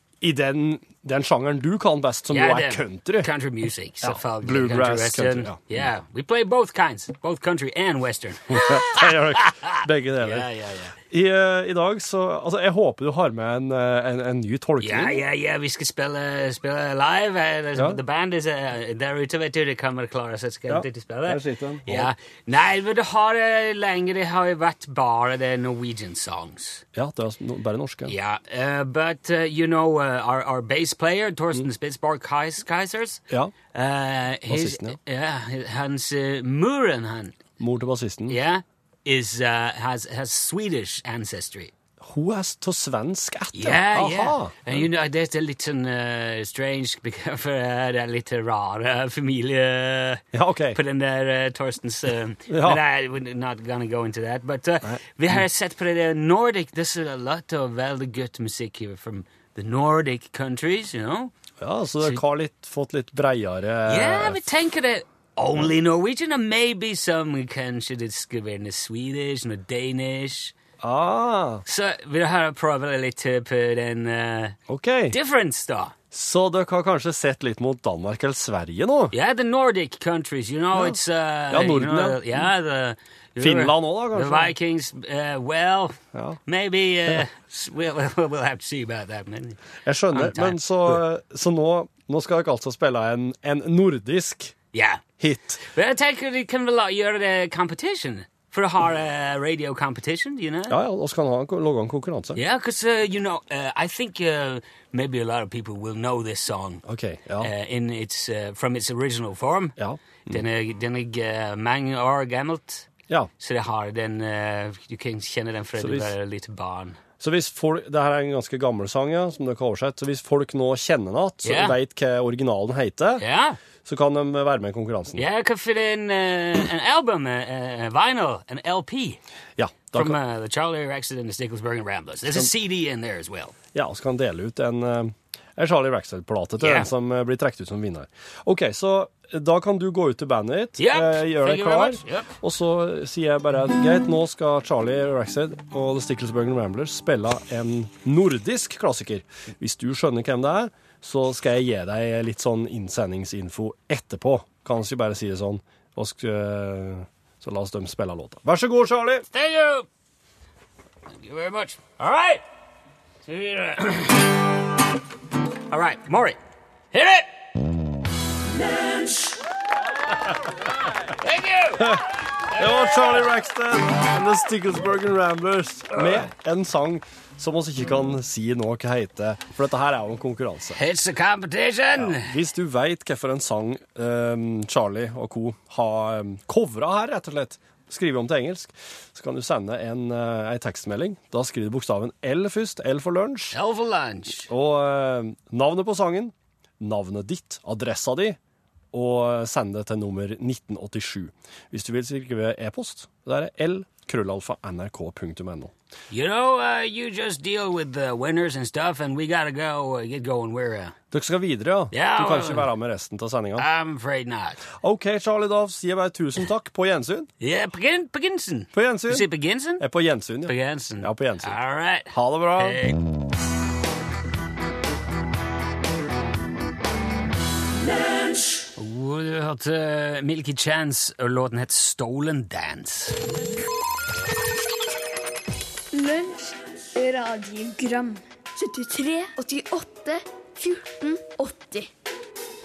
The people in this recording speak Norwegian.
i den, den sjangeren du kan best, som Ja, jo er det- country. Country music. Ja, selvfølgelig. bluegrass country, western. country, ja. yeah, we play both kinds. Both country and western. Det gjør dere. Begge deler. yeah, yeah, yeah. I, eh, I dag så Altså, jeg håper du har med en, eh, en, en ny tolkning. Ja, ja, ja, vi skal spille, spille uh, live. eh, det- Ja. The band is eh, der ute, vet du. De kommer klare seg Ja, er skal til å der spille. sitter den. Ja. Nei, men det har eh, lenge det har jo vært bare det Norwegian songs. Ja, det er altså no- bare norske. Ja, eh, but eh, you know eh, our, our bass player, Torsten Spitzborg Kais Kaisers Mm. Ja. eh, his, Bassisten, ja, Hans eh, Muren, han, Mor til bassisten. yeah, is, eh, has, has Swedish ancestry. Hun er s- til svensk etter. Yeah, yeah. Aha. And you know, det er litt sånn eh, strange, because- for eh, det er litt rare familie Ja, OK. på den der eh, Torstens eh, Ja. Men I, we're not gonna go into that. But eh, vi har sett på det der Nordic This is a lot of veldig godt musikk here from the Nordic countries, you know. Ja, Så dere har litt, fått litt breiere yeah, vi tenker det. uh, Only Norwegian, or maybe some, kanskje det skulle være noe Swedish, noe Danish. ah, Så vi har prøvd litt eh, på den eh, OK. difference, da. Så dere har kanskje sett litt mot Danmark eller Sverige nå? Yeah, the Nordic countries, you know, Yeah. it's... Uh, Yeah, you Norden, know, yeah. the- yeah, the... Finland også, da, The kanskje? Vikings, uh, well, Yeah. maybe uh, s- we'll, we'll have to see about that. Men. Jeg skjønner. Antar jeg. Men så, så nå, nå skal dere altså spille en, en nordisk Yeah, hit. Well, I take it it can rely on the competition. For a hard uh, radio competition, you know? Ja, ja, og så kan han ha en ko- logge en konkurranse. Yeah, because, uh, you know, uh, I think uh, maybe a lot of people will know this song Ok, ja. uh, in its, uh, from its original form. Ja. Den er, den er uh, mange år gammelt, ja. så det har den eh, Du kan kjenne den fra Så du hvis- var lite barn. Så hvis folk, det her er en ganske gammel sang, ja, som dere har oversett. Så hvis folk nå kjenner den igjen, så Ja. vet hva originalen heter, Ja, så kan de være med i konkurransen. ja jeg kan finne en, eh, en album, en vinyl, en LP, Ja, da from kan, uh, the Charlie Rexon and the Sticklesburg and Ramblers. There's a CD in there as well. ja, så kan de dele ut en, eh, en Charlie Rackstead-plate til Ja. den som eh, blir trukket ut som vinner. Ok, så eh, da kan du gå ut til bandet ditt, Ja, eh, gjøre thank deg you very klar, much. Ja. og så sier jeg bare at greit, nå skal Charlie Rackstead og The Sticklesburgen Ramblers spille en nordisk klassiker. Hvis du skjønner hvem det er, så skal jeg gi deg litt sånn innsendingsinfo etterpå. Kan ikke bare si det sånn. Og sk eh, så la oss dem spille låta. Vær så god, Charlie! Thank you! Thank you very much. All right! See you later. All right, Maury, hit it! Thank you! Det var Charlie Rackstead and The Sticklesburgen Ramblers med en sang som vi ikke kan si nå hva heter, for dette her er jo en konkurranse. It's a competition! Hvis du veit hvilken sang ehm, Charlie og co. har um, covra her, rett og slett, skrevet om til engelsk, så kan du sende en, eh, ei tekstmelding. Da skriver du bokstaven L først. L for lunsj. Hell for lunch. Og eh, navnet på sangen, navnet ditt, adressa di, og send det til nummer 1987. Hvis du vil skrive e-post, det er det l-krøllalfa-nrk.no. You know, uh, you just deal with the winners and stuff, and we gotta go uh, get going. We're, uh, Dere skal videre, ja? Ja, du kan og- ikke være med resten av sendinga. I'm afraid not. OK, Charlie Dove, sier bare tusen takk. På gjensyn. Yeah, Begin, Beginson. På gjensyn. You say Beginson? Eh, På gjensyn, ja. Beginson. Ja, på gjensyn. All right. Ha det bra. Hey. Oh, Du hørte uh, Milky Chance, og låten het Stolen Dance. Lunsj, radiogram 73, 88, 14, 80